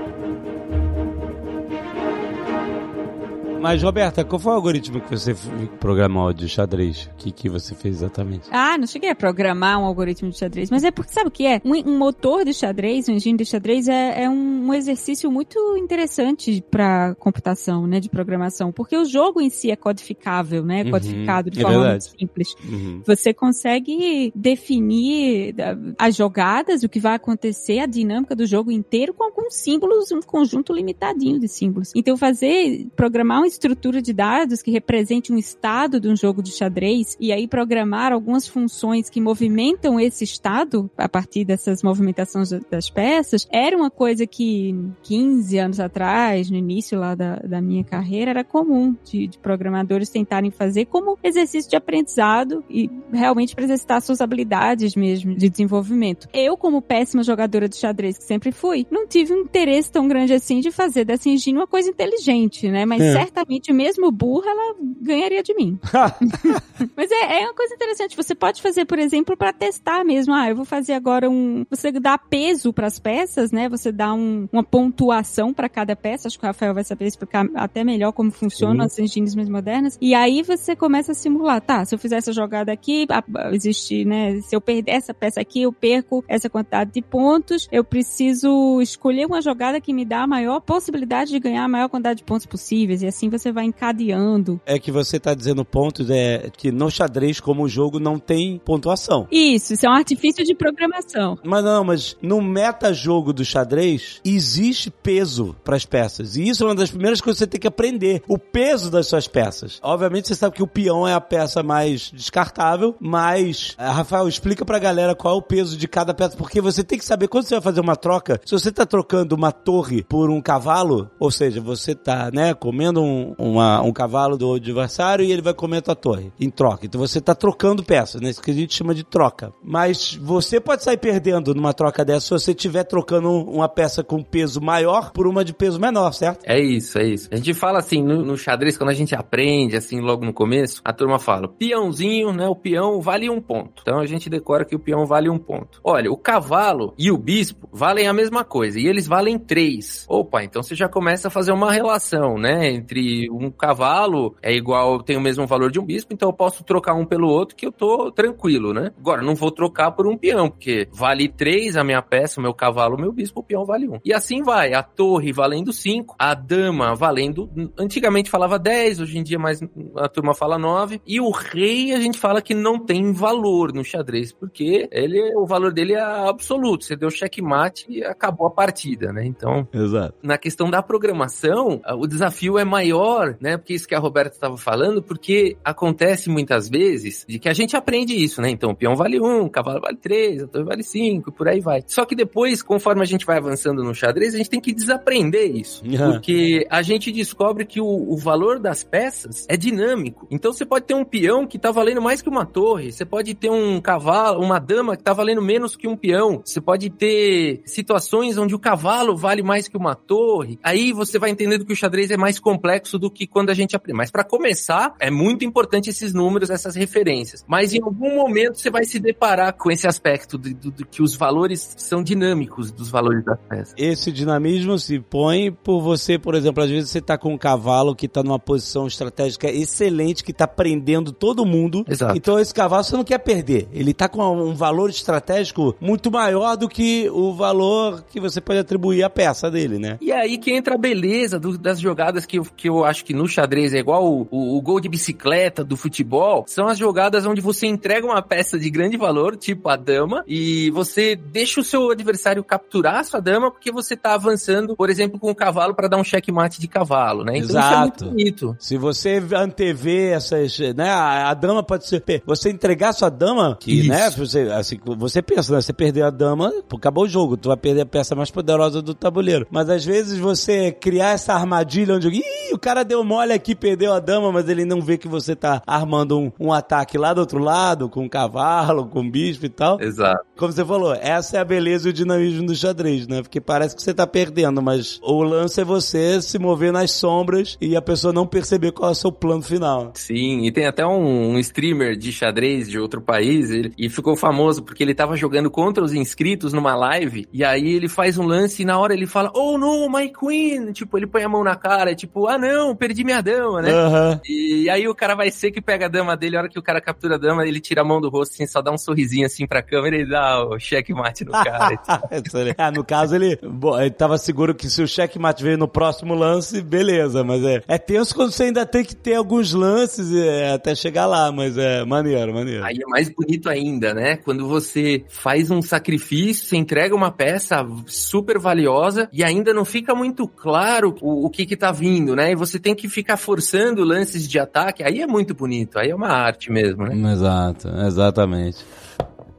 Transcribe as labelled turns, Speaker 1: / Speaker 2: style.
Speaker 1: Mas, Roberta, qual foi o algoritmo que você programou de xadrez? O que, que você fez exatamente?
Speaker 2: Ah, não cheguei a programar um algoritmo de xadrez, mas é porque sabe o que é? Um, um motor de xadrez, um engine de xadrez é, é um, um exercício muito interessante para computação, né, de programação, porque o jogo em si é codificável, né,
Speaker 1: Uhum,
Speaker 2: codificado de
Speaker 1: é
Speaker 2: forma
Speaker 1: verdade.
Speaker 2: muito simples.
Speaker 1: Uhum.
Speaker 2: Você consegue definir as jogadas, o que vai acontecer, a dinâmica do jogo inteiro com alguns símbolos, um conjunto limitadinho de símbolos. Então fazer, programar uma estrutura de dados que represente um estado de um jogo de xadrez e aí programar algumas funções que movimentam esse estado a partir dessas movimentações da- das peças, era uma coisa que 15 anos atrás, no início lá da, da minha carreira, era comum de, de programadores tentarem fazer como exercício de aprendizado e realmente para exercitar suas habilidades mesmo de desenvolvimento. Eu, como péssima jogadora de xadrez que sempre fui, não tive um interesse tão grande assim de fazer dessa uma coisa inteligente, né? Mas
Speaker 1: É.
Speaker 2: certamente, mesmo burra, ela ganharia de mim. Mas é, é uma coisa interessante. Você pode fazer, por exemplo, para testar mesmo. Ah, eu vou fazer agora um. Você dá peso para as peças, né? Você dá um- uma pontuação para cada peça. Acho que o Rafael vai saber explicar até melhor como funcionam as engines mais modernas. E aí você começa a simular. Tá, se eu fizer essa jogada aqui, existe, né? Se eu perder essa peça aqui, eu perco essa quantidade de pontos. Eu preciso escolher uma jogada que me dá a maior possibilidade de ganhar a maior quantidade de pontos possíveis. E assim você vai encadeando
Speaker 1: É que você tá dizendo pontos, é que no xadrez, como o jogo, não tem pontuação.
Speaker 2: Isso, isso é um artifício de programação.
Speaker 1: Mas não, mas no metajogo do xadrez, existe peso para as peças. E isso é uma das primeiras coisas que você tem que aprender. O peso das suas peças. Obviamente você sabe que o peão é a peça mais descartável, mas, eh, Rafael, explica pra galera qual é o peso de cada peça, porque você tem que saber quando você vai fazer uma troca, se você tá trocando uma torre por um cavalo, ou seja, você tá, né, comendo um, uma- um cavalo do adversário e ele vai comer a tua torre em troca. Então você tá trocando peças, né? Isso que a gente chama de troca. Mas você pode sair perdendo numa troca dessa se você estiver trocando uma peça com peso maior por uma de peso menor, certo?
Speaker 3: É isso, é isso. A gente fala assim, no, no xadrez, quando a gente aprende, assim, logo no começo, a turma fala, peãozinho, né, o peão vale um ponto. Então a gente decora que o peão vale um ponto. Olha, o cavalo e o bispo valem a mesma coisa, e eles valem três. Opa, então você já começa a fazer uma relação, né, entre um cavalo é igual, tem o mesmo valor de um bispo, então eu posso trocar um pelo outro que eu tô tranquilo, né? Agora, não vou trocar por um peão, porque vale três a minha peça, o meu cavalo, o meu bispo, o peão vale um. E assim vai, a torre valendo cinco, a dama valendo, antigamente falava 10, hoje em dia mais a turma fala 9, e o rei a gente fala que não tem valor no xadrez, porque ele, o valor dele é absoluto, você deu checkmate e acabou a partida, né? Então,
Speaker 1: Exato.
Speaker 3: na questão da programação, o desafio é maior, né? Porque isso que a Roberta estava falando, porque acontece muitas vezes de que a gente aprende isso, né? Então, o peão vale um, o cavalo vale três, a torre vale cinco, por aí vai. Só que depois, conforme a gente vai avançando no xadrez, a gente tem que desaprender isso.
Speaker 1: Uhum.
Speaker 3: Porque a gente descobre que o, o valor das peças é dinâmico. Então, você pode ter um peão que tá valendo mais que uma torre, você pode ter um cavalo, uma dama que tá valendo menos que um peão, você pode ter situações onde o cavalo vale mais que uma torre. Aí você vai entendendo que o xadrez é mais complexo do que quando a gente aprende. Mas para começar, é muito importante esses números, essas referências. Mas em algum momento você vai se deparar com esse aspecto de, de- de que os valores são dinâmicos dos valores das peças.
Speaker 1: Esse dinamismo se põe por você, por exemplo, às vezes você tá com um cavalo que tá numa posição estratégica excelente, que tá prendendo todo mundo.
Speaker 3: Exato.
Speaker 1: Então esse cavalo você não quer perder. Ele tá com um valor estratégico muito maior do que o valor que você pode atribuir à peça dele, né?
Speaker 3: E aí que entra a beleza do- das jogadas que que eu acho que no xadrez é igual o, o, o gol de bicicleta do futebol. São as jogadas onde você entrega uma peça de grande valor, tipo a dama, e você deixa o seu adversário capturar a sua dama porque você tá avançando, por exemplo, com o cavalo para dar um checkmate de cavalo, né? Então
Speaker 1: Exato.
Speaker 3: isso é muito bonito.
Speaker 1: Se você antever essas, né, a, a dama pode ser, você entregar sua dama, que,
Speaker 3: Isso.
Speaker 1: né, você, assim, você pensa, né, você perder a dama, acabou o jogo, tu vai perder a peça mais poderosa do tabuleiro. Mas às vezes você criar essa armadilha onde, ih, o cara deu mole aqui, perdeu a dama, mas ele não vê que você tá armando um, um ataque lá do outro lado, com um cavalo, com um bispo e tal.
Speaker 3: Exato.
Speaker 1: Como você falou, essa é a beleza e o dinamismo do xadrez, né? Porque parece que você tá perdendo, mas o lance é você se mover nas sombras e a pessoa não perceber qual é o seu plano final.
Speaker 3: Sim, e tem até um, um streamer de xadrez de outro país, ele, e ficou famoso porque ele tava jogando contra os inscritos numa live, e aí ele faz um lance e na hora ele fala, oh no, my queen! Tipo, ele põe a mão na cara, tipo, ah não, perdi minha dama, né?
Speaker 1: Aham.
Speaker 3: E aí o cara vai ser que pega a dama dele, a hora que o cara captura a dama, ele tira a mão do rosto, assim, só dá um sorrisinho assim pra câmera e dá o checkmate no cara.
Speaker 1: Ah, no caso, ele, bom, ele tava seguro que se o checkmate veio no próximo lance, beleza, mas é, é tenso quando você ainda tem que ter alguns lances é, até chegar lá, mas é maneiro, maneiro.
Speaker 3: Aí é mais bonito ainda, né? Quando você faz um sacrifício, você entrega uma peça super valiosa e ainda não fica muito claro o, o que que tá vindo, né? E você tem que ficar forçando lances de ataque, aí é muito bonito, aí é uma arte mesmo, né?
Speaker 1: Exato, exatamente.